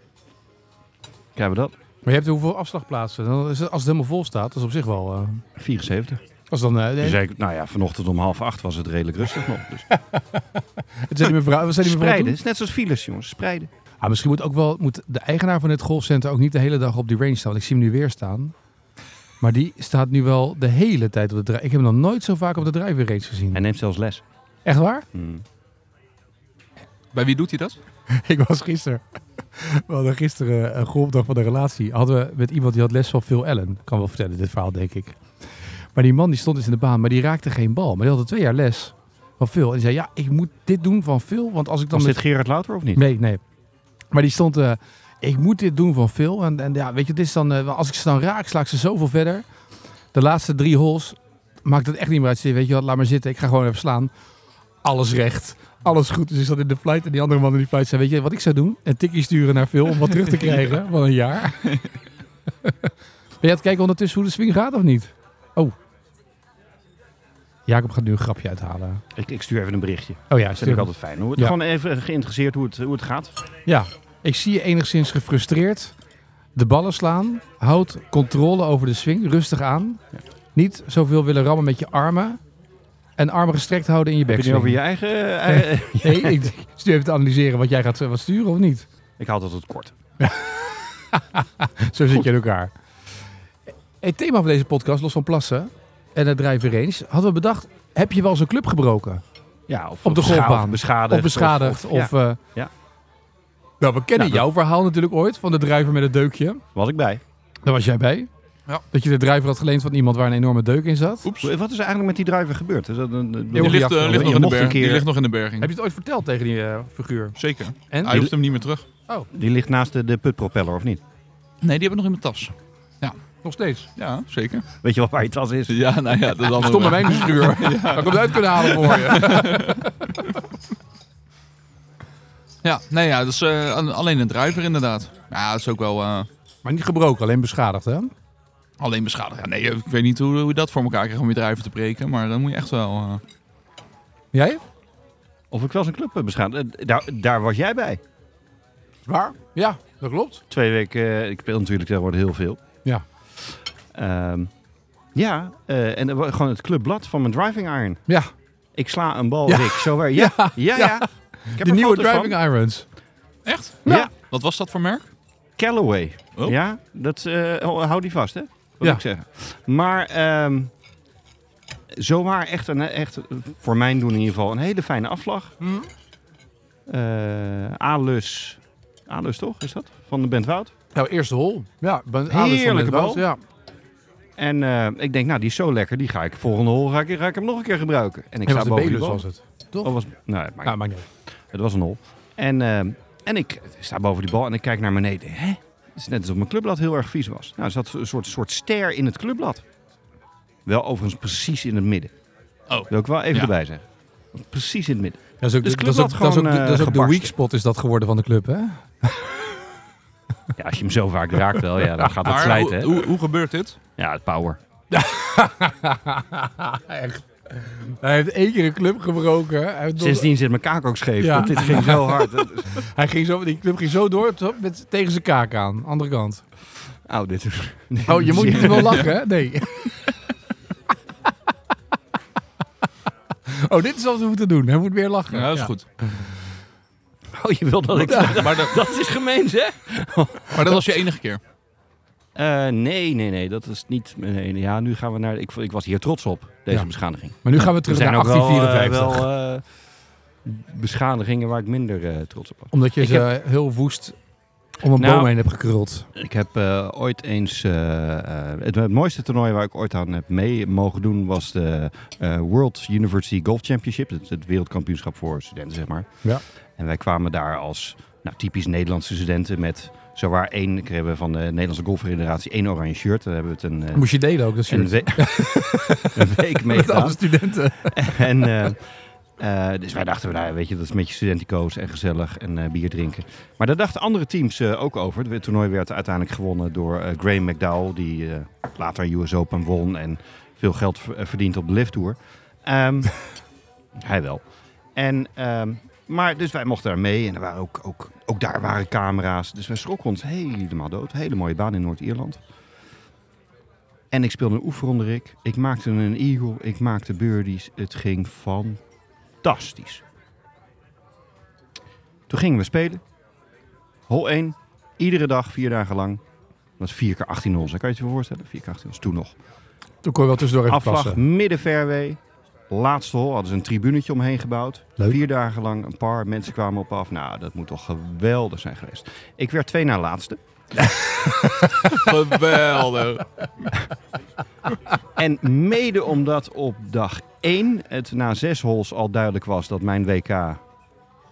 Krijgen we dat? Maar je hebt hoeveel afslagplaatsen? Dan is het- als het helemaal vol staat, dat is op zich wel... eh, 74. als dan, eh, nee, Dus eigenlijk, nou ja, vanochtend om half acht was het redelijk rustig nog. Dus het zijn die mevrouw, wat zei die mevrouw spreiden, toen? het is net zoals files, jongens. Spreiden. Ah, misschien moet, ook wel, moet de eigenaar van dit golfcenter ook niet de hele dag op die range staan. Want ik zie hem nu weer staan. Maar die staat nu wel de hele tijd op de drijf. Ik heb hem nog nooit zo vaak op de driving range gezien. Hij neemt zelfs les. Echt waar? Hmm. Bij wie doet hij dat? Ik was gisteren. We hadden gisteren een golfdag van de relatie. Hadden we met iemand die had les van Phil Allen. Kan wel vertellen, dit verhaal denk ik. Maar die man die stond dus in de baan, maar die raakte geen bal. Maar die had al twee jaar les van Phil. En die zei, ja, ik moet dit doen van Phil. Want als ik dan Was met dit Gerard Louter of niet? Nee, nee. Maar die stond, eh, ik moet dit doen van Phil. En, en ja, weet je, dit is dan, eh, als ik ze dan raak, sla ik ze zoveel verder. De laatste drie holes maakt het echt niet meer uit. Ik zei, Weet je wat, laat maar zitten, ik ga gewoon even slaan. Alles recht, alles goed. Dus ik zat in de flight en die andere man in die flight zei, weet je wat ik zou doen? Een tikkie sturen naar Phil om wat terug te krijgen van een jaar. ben je aan het kijken ondertussen hoe de swing gaat of niet? Oh. Jacob gaat nu een grapje uithalen. Ik, ik stuur even een berichtje. Oh ja, Dat vind ik stuur- altijd fijn. Hoe het, Ja. Gewoon even geïnteresseerd hoe het, hoe het gaat. Ja, ik zie je enigszins gefrustreerd. De ballen slaan. Houd controle over de swing. Rustig aan. Niet zoveel willen rammen met je armen. En armen gestrekt houden in je Heb je bek. het nu over je eigen... eh, eh, Nee, ik stuur even te analyseren wat jij gaat wat sturen of niet. ik haal dat tot kort. Zo zit je in elkaar. Het thema van deze podcast, los van plassen en het drijven range, hadden we bedacht, heb je wel zo'n club gebroken? Ja, of, Op de of scha- golfbaan. Of beschadigd. of beschadigd? of- Of, ja. eh, Ja. Nou, we kennen Ja, jouw verhaal natuurlijk ooit van de drijver met het deukje. Was ik bij. Daar was jij bij. Ja. Dat je de drijver had geleend van iemand waar een enorme deuk in zat. Oeps. Wat is er eigenlijk met die driver gebeurd? Is dat Je een, Die wordt ligt, niet eh, afgelopen. ligt nog Je in de mocht een berg. Die keer- ligt nog in de berging. Heb je het ooit verteld tegen die eh, figuur? Zeker. En? Hij hoeft hem niet meer terug. die ligt naast de, de putpropeller, of niet? Nee, die heb ik nog in mijn tas. Nog steeds. Ja, zeker. Weet je wat waar je tas is? Ja, nou ja, dat is allemaal. Stomme wijnfiguur. ja. Had ik hem uit kunnen halen voor je. Ja, nee, ja, dat is eh, al- alleen een drijver inderdaad. Ja, dat is ook wel eh, maar niet gebroken, alleen beschadigd hè? alleen beschadigd. Ja, nee, eh, ik weet niet hoe, hoe je dat voor elkaar krijgt om je drijver te breken, maar dan moet je echt wel... eh, Jij? Of ik wel eens een club eh, beschadigd. Eh, Daar, daar was jij bij. Waar? Ja, dat klopt. Twee weken. eh, ik speel natuurlijk tegenwoordig heel veel. Ja. Ehm, ja, eh, en er wa- gewoon het clubblad van mijn driving iron. Ja, Ik sla een bal, Ja. Rick. Zo waar. Ja, ja, ja. Ik heb de er nieuwe foto's van. Driving Irons. Echt? Ja. Ja. Wat was dat voor merk? Callaway. Oh. Ja, dat, eh, ho- hou die vast, hè? Wat Ja. ik zeggen. Maar ehm zomaar echt, een, echt, voor mijn doen in ieder geval, een hele fijne afslag. Hmm. Eh, Alus. Alus toch, is dat? Van de Bent Wout. Nou, eerste hol. Ja, ben Heerlijke bal. Ja. En eh, ik denk, nou, die is zo lekker. Die ga ik volgende hol ga ik, ga ik hem nog een keer gebruiken. En ik En was sta de boven Belus die bal. was het. Toch? Oh, was, nou, het maakt Ja, maakt niet uit. Het was een hol. En, ehm, en ik sta boven die bal en ik kijk naar beneden. Hè? Het is net alsof mijn clubblad heel erg vies was. Nou, er zat een soort, soort ster in het clubblad. Wel overigens precies in het midden. Oh. Wil ik wel even Ja. erbij zeggen. Precies in het midden. Dat is ook, Dus dat is ook, club had dat is ook, gewoon, de- dat is eh, ook de gebarsten. weak spot is dat geworden van de club, hè? Ja, als je hem zo vaak raakt wel, ja, dan gaat het Maar slijten. hoe, hè? hoe, hoe gebeurt dit? Ja, het power. Echt. Hij heeft één keer een club gebroken. Hij heeft nog- Sindsdien zit mijn kaak ook scheef. Ja. want Dit ging zo hard. Dat is- Hij ging zo, die club ging zo door t- met, tegen zijn kaak aan. Andere kant. Au, dit is... Oh, je moet niet wel lachen, hè? Nee. Oh, dit is wat we moeten doen. Hij moet weer lachen. Ja, dat is goed. Oh, je wil dat ik... Maar, dat- Dat is gemeen, zeg. maar dat was je enige keer. Eh, nee, nee, nee. Dat is niet... nee, ja, nu gaan we naar... Ik, ik was hier trots op, deze Ja. beschadiging. Maar nu gaan we terug er zijn naar ook wel, eh, 1854. wel, eh, beschadigingen waar ik minder eh, trots op was. Omdat je Ik ze heel woest om een Nou- boom heen hebt gekruld. Ik heb eh, ooit eens... eh, eh, het, het mooiste toernooi waar ik ooit aan heb mee mogen doen... was de eh, World University Golf Championship. Het, het wereldkampioenschap voor studenten, zeg maar. Ja. En wij kwamen daar als nou, typisch Nederlandse studenten met... Zowaar één, ik hebben van de Nederlandse Golffederatie één oranje shirt. Daar hebben we het een, eh, Moest je delen ook, dat een, shirt. we- een week mee Met alle gedaan. studenten. En, eh, eh, dus wij dachten, nou, weet je, dat is met je studentico's en gezellig en eh, bier drinken. Maar daar dachten andere teams eh, ook over. Het toernooi werd uiteindelijk gewonnen door eh, Graham McDowell, die eh, later US Open won en veel geld v- eh, verdient op de lift tour. Ehm, hij wel. En, ehm, maar dus wij mochten daar mee en er waren ook, ook, ook daar waren camera's. Dus wij schrokken ons helemaal dood. Hele mooie baan in Noord-Ierland. En ik speelde een oefenronde, Rick. Ik maakte een eagle, ik maakte birdies. Het ging fantastisch. Toen gingen we spelen. Hol 1, iedere dag, vier dagen lang. Dat is 4 keer 18 hols. hè? Kan je het je voorstellen? 4 keer 18 hols, toen nog. Toen kon je wel tussendoor even Afslag, passen. midden fairway. Laatste hol hadden ze een tribunetje omheen gebouwd. Leuk. Vier dagen lang een paar mensen kwamen op af. Nou, dat moet toch geweldig zijn geweest. Ik werd twee na laatste. Geweldig. En mede omdat op dag 1 het na zes holes al duidelijk was dat mijn WK